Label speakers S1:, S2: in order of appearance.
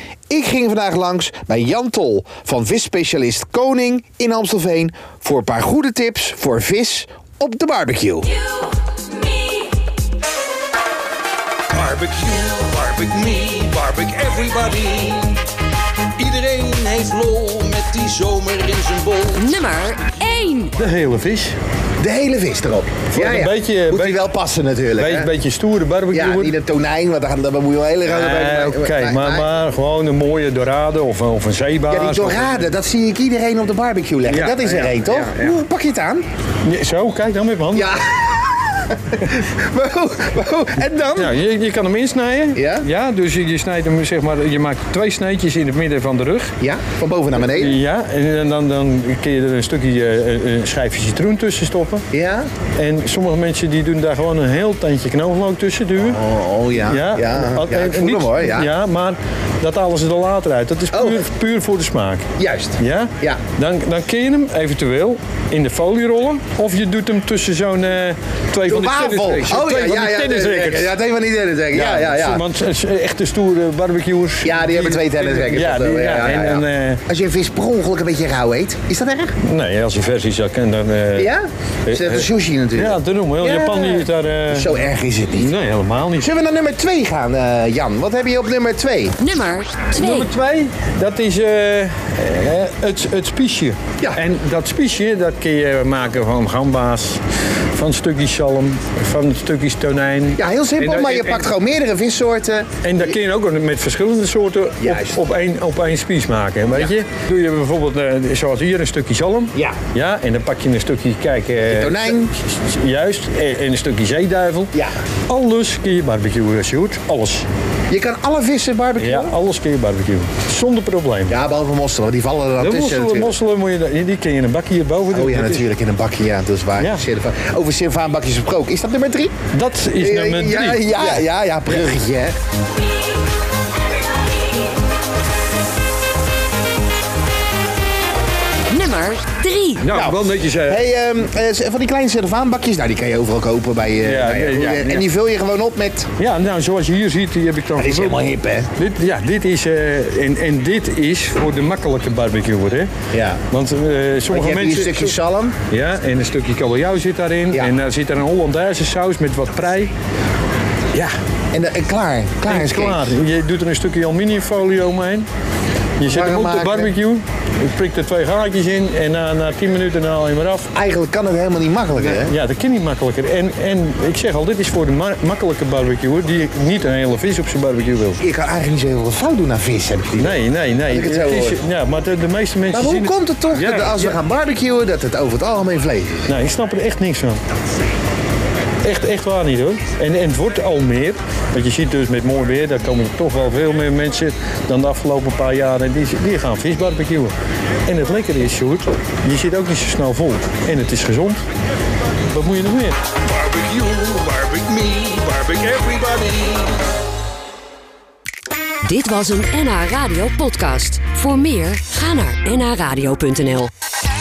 S1: Ik ging vandaag langs bij Jan Tol van visspecialist Koning in Amstelveen voor een paar goede tips voor vis op de barbecue.
S2: Barbecue, barbecue me, barbecue everybody. Iedereen heeft lol met die zomer in zijn bol.
S3: Nummer 1.
S4: De hele vis.
S1: De hele vis erop. Ja,
S4: een
S1: ja.
S4: beetje-
S1: moet die
S4: beetje-
S1: wel passen natuurlijk.
S4: Beetje,
S1: hè?
S4: beetje stoere barbecue.
S1: ja,
S4: worden.
S1: niet een tonijn, want dan, dan moet je wel hele rare
S4: Eh, Oké, maar, maar gewoon een mooie dorade of, een- of een zeebaars.
S1: Ja, die dorade, dat zie ik iedereen op de barbecue leggen.
S4: Ja,
S1: dat is er
S4: ja,
S1: één, toch?
S4: ja, ja.
S1: Hoe pak je het aan?
S4: Ja, Zo, kijk dan met man.
S1: Ja. maar hoe, maar hoe- en dan?
S4: Ja, je, je kan hem insnijden.
S1: Ja?
S4: ja dus je, je snijdt hem, zeg maar, je maakt twee sneetjes in het midden van de rug.
S1: Ja, van boven naar beneden.
S4: Ja, en dan, dan kun je er een stukje eh, een schijfje citroen tussen stoppen.
S1: Ja.
S4: En sommige mensen die doen daar gewoon een heel tandje knoflook tussen duwen.
S1: Oh, oh, ja. Ja, ja,
S4: al-
S1: ik
S4: en
S1: voel
S4: niet-
S1: hem hoor. Ja.
S4: maar dat halen ze er later uit. Dat is
S1: Oh.
S4: puur, puur voor de smaak.
S1: Juist.
S4: Ja?
S1: Ja.
S4: Dan, dan kun je hem eventueel in de folie rollen. Of je doet hem tussen zo'n eh, twee van
S1: Een
S4: de
S1: wafel.
S4: tennisrackets.
S1: Oh ja,
S4: Twee van
S1: ja,
S4: die
S1: ja.
S4: tennisrackets.
S1: Ja, twee van die tennisrackets. Ja, ja, ja.
S4: Want eh, echte stoere barbecuers.
S1: Ja, die hebben twee tennisrackets.
S4: Ja,
S1: of zo.
S4: die- ja,
S1: ja, ja.
S4: en- en, eh,
S1: Als je een vis per ongeluk een beetje rauw eet, is dat erg?
S4: Nee, als je vers is, dan... kan- dan eh,
S1: Ja?
S4: eh,
S1: Ze hebben sushi natuurlijk.
S4: Ja, te doen. Heel
S1: Ja.
S4: Japan die is daar... eh,
S1: Zo erg is het niet.
S4: Nee, helemaal niet.
S1: Zullen we naar nummer 2 gaan, eh, Jan? Wat heb je op nummer 2?
S3: Nummer 2.
S4: Nummer twee, dat is eh, eh, het, het spiesje.
S1: Ja.
S4: En dat spiesje, dat kun je maken van gamba's, van stukjes zalm, van stukjes tonijn.
S1: Ja, heel simpel,
S4: En dan-
S1: maar je
S4: en-
S1: pakt gewoon meerdere vissoorten.
S4: En dat kun je ook met verschillende soorten op-
S1: Juist.
S4: op, één, op één spies maken, weet je. Doe je bijvoorbeeld, eh, zoals hier, een stukje zalm.
S1: Ja.
S4: Ja, en dan pak je een stukje, kijk... eh,
S1: Tonijn.
S4: Juist, en, en een stukje zeeduivel.
S1: Ja.
S4: Alles kun je barbecuen, Sjoerd. Alles.
S1: Je kan alle vissen barbecuen.
S4: Ja, alles kun je barbecuen. Zonder probleem.
S1: Ja, behalve mosselen, want die vallen er dan
S4: De
S1: tussen
S4: mosselen,
S1: natuurlijk.
S4: mosselen moet je, da- die kun je in een bakje hierboven doen.
S1: Oh ja,
S4: Dat is-
S1: natuurlijk in een bakje, ja, dat is waar.
S4: Ja.
S1: Silva- Over Sylvaanbakjes gesproken, is dat nummer drie? Eh,
S4: Dat is nummer drie. Eh.
S1: Ja, ja, ja, ja, ja, bruggetje. hè.
S3: Nummer 3.
S4: Nou,
S1: Nou.
S4: wel netjes. eh,
S1: Hey, ehm, eh, z- van die kleine Sylvaanbakjes, nou die kan je overal kopen bij... eh,
S4: Ja,
S1: bij-
S4: ja, ja,
S1: en
S4: ja.
S1: die vul je gewoon op met...
S4: Ja, nou, zoals je hier ziet, die heb ik dan
S1: Dat is
S4: gevuld.
S1: helemaal hip, hè?
S4: Dit, ja, dit is, eh, en, en dit is voor de makkelijke barbecuer, hè?
S1: Ja.
S4: Want eh,
S1: Want je
S4: sommige
S1: hebt hier een
S4: mensen...
S1: stukje zalm.
S4: Ja, en een stukje kabeljauw zit daarin.
S1: Ja.
S4: En daar zit er een Hollandaise saus met wat prei. Ja,
S1: En, eh, en klaar, klaar
S4: en
S1: is Kees.
S4: klaar. Je doet er een stukje aluminiumfolie omheen. Je zet
S1: Warm
S4: hem op de
S1: maken.
S4: barbecue. Je prikt er twee gaatjes in. En na, na 10 minuten haal je hem eraf.
S1: Eigenlijk kan het helemaal niet makkelijker, hè?
S4: Ja, dat kan niet makkelijker. En, en ik zeg al, dit is voor de ma- makkelijke barbecuer die niet een hele vis op zijn barbecue wil.
S1: Je kan eigenlijk niet zo heel veel fout doen aan vis, heb ik die.
S4: Nee, nee, nee.
S1: ik het zo
S4: is-
S1: hoor.
S4: ja, maar de, de meeste mensen
S1: Maar hoe
S4: zien het-
S1: komt het toch
S4: Ja,
S1: dat als we
S4: ja.
S1: gaan barbecuen, dat het over het algemeen vlees is?
S4: Nou, ik snap er echt niks van. Echt, echt waar niet hoor. En, en het wordt al meer. Want je ziet dus met mooi weer, daar komen er toch wel veel meer mensen dan de afgelopen paar jaar. En die, die gaan vis barbecuen. En het lekkere is, Sjoerd, je zit ook niet zo snel vol. En het is gezond. Wat moet je nog meer?
S2: Barbecue, barbecue me, barbecue everybody.
S3: Dit was een NH Radio podcast. Voor meer, ga naar nhradio.nl.